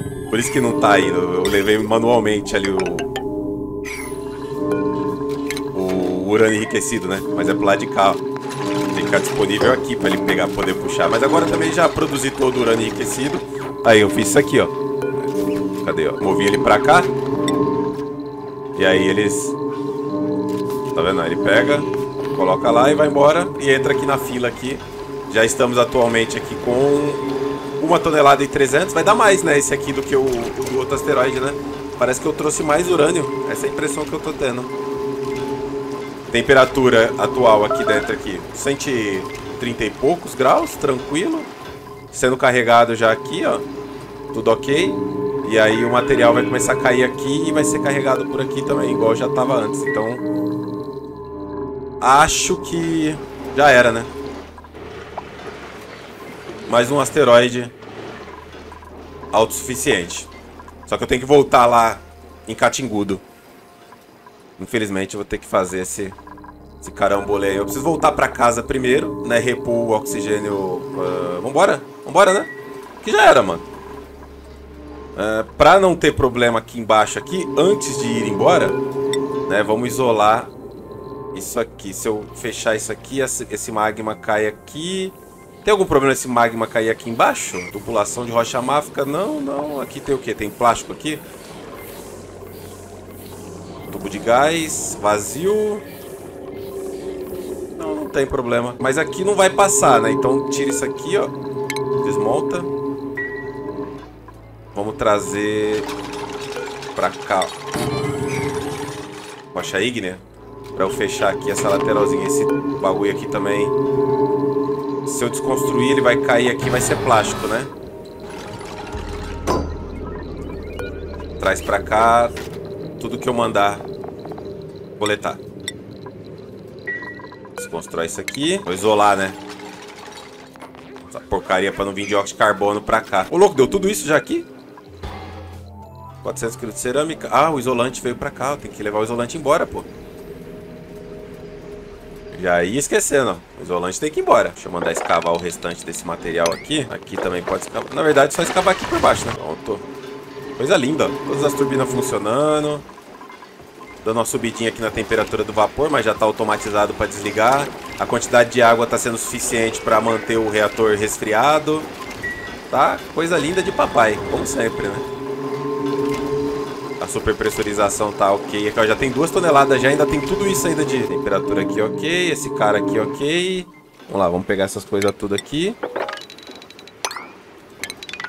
Por isso que não tá aí, eu levei manualmente ali o... O urânio enriquecido, né? Mas é pro lado de cá, ó ficar disponível aqui para ele pegar, poder puxar. Mas agora também já produzi todo o urânio enriquecido. Aí eu fiz isso aqui, ó. Cadê, ó? Movi ele pra cá. E aí eles... Tá vendo? Ele pega, coloca lá e vai embora. E entra aqui na fila aqui. Já estamos atualmente aqui com uma tonelada e 300. Vai dar mais, né? Esse aqui do que o, o outro asteroide, né? Parece que eu trouxe mais urânio. Essa é a impressão que eu tô tendo. Temperatura atual aqui dentro aqui, 130 e poucos graus, tranquilo. Sendo carregado já aqui, ó. Tudo ok. E aí o material vai começar a cair aqui e vai ser carregado por aqui também, igual já estava antes. Então, acho que já era, né? Mais um asteroide autossuficiente. Só que eu tenho que voltar lá em Catingudo. Infelizmente eu vou ter que fazer esse, esse carambolê aí. Eu preciso voltar pra casa primeiro, né? Repor o oxigênio. Uh, vambora? Vambora, né? Que já era, mano. Uh, pra não ter problema aqui embaixo aqui, antes de ir embora, né? Vamos isolar isso aqui. Se eu fechar isso aqui, esse magma cai aqui. Tem algum problema esse magma cair aqui embaixo? Tubulação de rocha máfica? Não, não. Aqui tem o quê? Tem plástico aqui? Tubo de gás, vazio. Não, não tem problema. Mas aqui não vai passar, né? Então tira isso aqui, ó. Desmonta. Vamos trazer pra cá. Rocha ígnea. Pra eu fechar aqui essa lateralzinha. Esse bagulho aqui também. Se eu desconstruir, ele vai cair aqui vai ser plástico, né? Traz pra cá tudo que eu mandar coletar. Desconstrói isso aqui. Vou isolar, né? Essa porcaria pra não vir dióxido de carbono pra cá. Ô, louco, deu tudo isso já aqui? 400 kg de cerâmica. Ah, o isolante veio pra cá. Tem que levar o isolante embora, pô. Já ia esquecendo, ó. O isolante tem que ir embora. Deixa eu mandar escavar o restante desse material aqui. Aqui também pode escavar. Na verdade, só escavar aqui por baixo, né? Pronto. Coisa linda. Todas as turbinas funcionando. Dando uma subidinha aqui na temperatura do vapor, mas já está automatizado para desligar. A quantidade de água está sendo suficiente para manter o reator resfriado. Tá? Coisa linda de papai, como sempre, né? A superpressurização tá ok. Aqui, ó, já tem duas toneladas já, ainda tem tudo isso ainda de temperatura aqui ok. Esse cara aqui ok. Vamos lá, vamos pegar essas coisas tudo aqui.